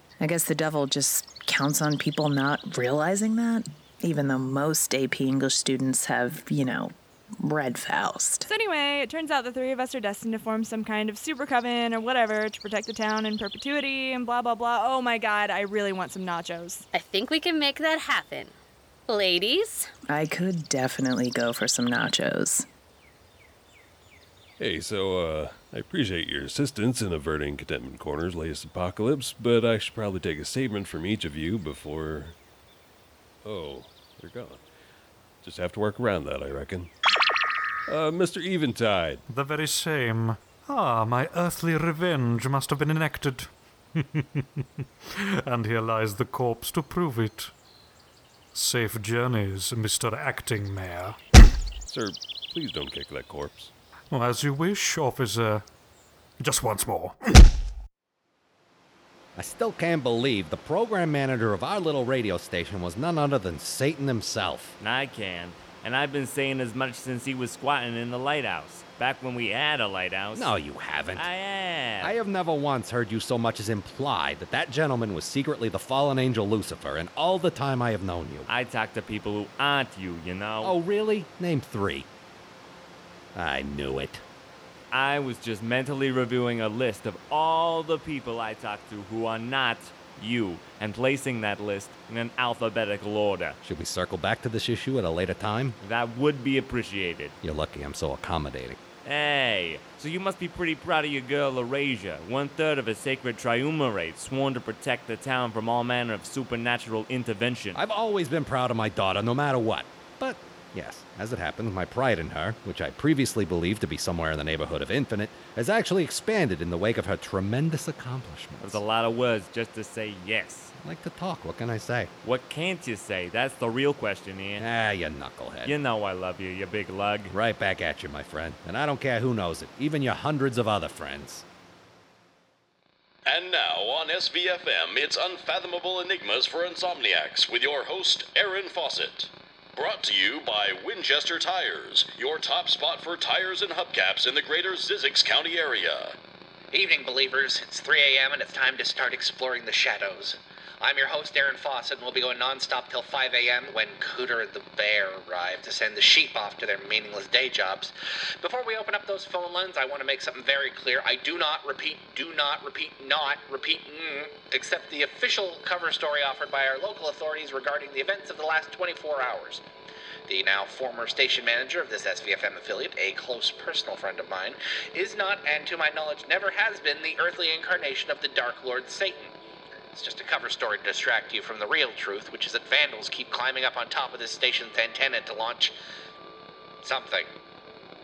I guess the devil just counts on people not realizing that, even though most AP English students have, you know, read Faust. So, anyway, it turns out the three of us are destined to form some kind of super coven or whatever to protect the town in perpetuity and blah, blah, blah. Oh my god, I really want some nachos. I think we can make that happen. Ladies? I could definitely go for some nachos. Hey, so, uh, I appreciate your assistance in averting Contentment Corner's latest apocalypse, but I should probably take a statement from each of you before. Oh, they're gone. Just have to work around that, I reckon. Uh, Mr. Eventide. The very same. Ah, my earthly revenge must have been enacted. and here lies the corpse to prove it. Safe journeys, Mr. Acting Mayor. Sir, please don't kick that corpse. Well, as you wish, officer. Just once more. I still can't believe the program manager of our little radio station was none other than Satan himself. I can. And I've been saying as much since he was squatting in the lighthouse. Back when we had a lighthouse. No, you haven't. I have. I have never once heard you so much as imply that that gentleman was secretly the fallen angel Lucifer in all the time I have known you. I talk to people who aren't you, you know. Oh, really? Name three. I knew it. I was just mentally reviewing a list of all the people I talked to who are not you and placing that list in an alphabetical order. Should we circle back to this issue at a later time? That would be appreciated. You're lucky I'm so accommodating. Hey, so you must be pretty proud of your girl Erasia, one third of a sacred triumvirate sworn to protect the town from all manner of supernatural intervention. I've always been proud of my daughter, no matter what. But yes, as it happens, my pride in her, which I previously believed to be somewhere in the neighborhood of infinite, has actually expanded in the wake of her tremendous accomplishment. There's a lot of words just to say yes. I like to talk, what can I say? What can't you say? That's the real question, Ian. Ah, you knucklehead. You know I love you, you big lug. Right back at you, my friend. And I don't care who knows it, even your hundreds of other friends. And now on SVFM, it's Unfathomable Enigmas for Insomniacs with your host, Aaron Fawcett. Brought to you by Winchester Tires, your top spot for tires and hubcaps in the greater Zizix County area. Evening, believers. It's 3 a.m., and it's time to start exploring the shadows. I'm your host, Aaron Foss, and we'll be going nonstop till 5 a.m. when Cooter the Bear arrives to send the sheep off to their meaningless day jobs. Before we open up those phone lines, I want to make something very clear. I do not repeat, do not repeat, not repeat, mm, except the official cover story offered by our local authorities regarding the events of the last 24 hours. The now former station manager of this SVFM affiliate, a close personal friend of mine, is not, and to my knowledge never has been, the earthly incarnation of the Dark Lord Satan. It's just a cover story to distract you from the real truth, which is that vandals keep climbing up on top of this station's antenna to launch something.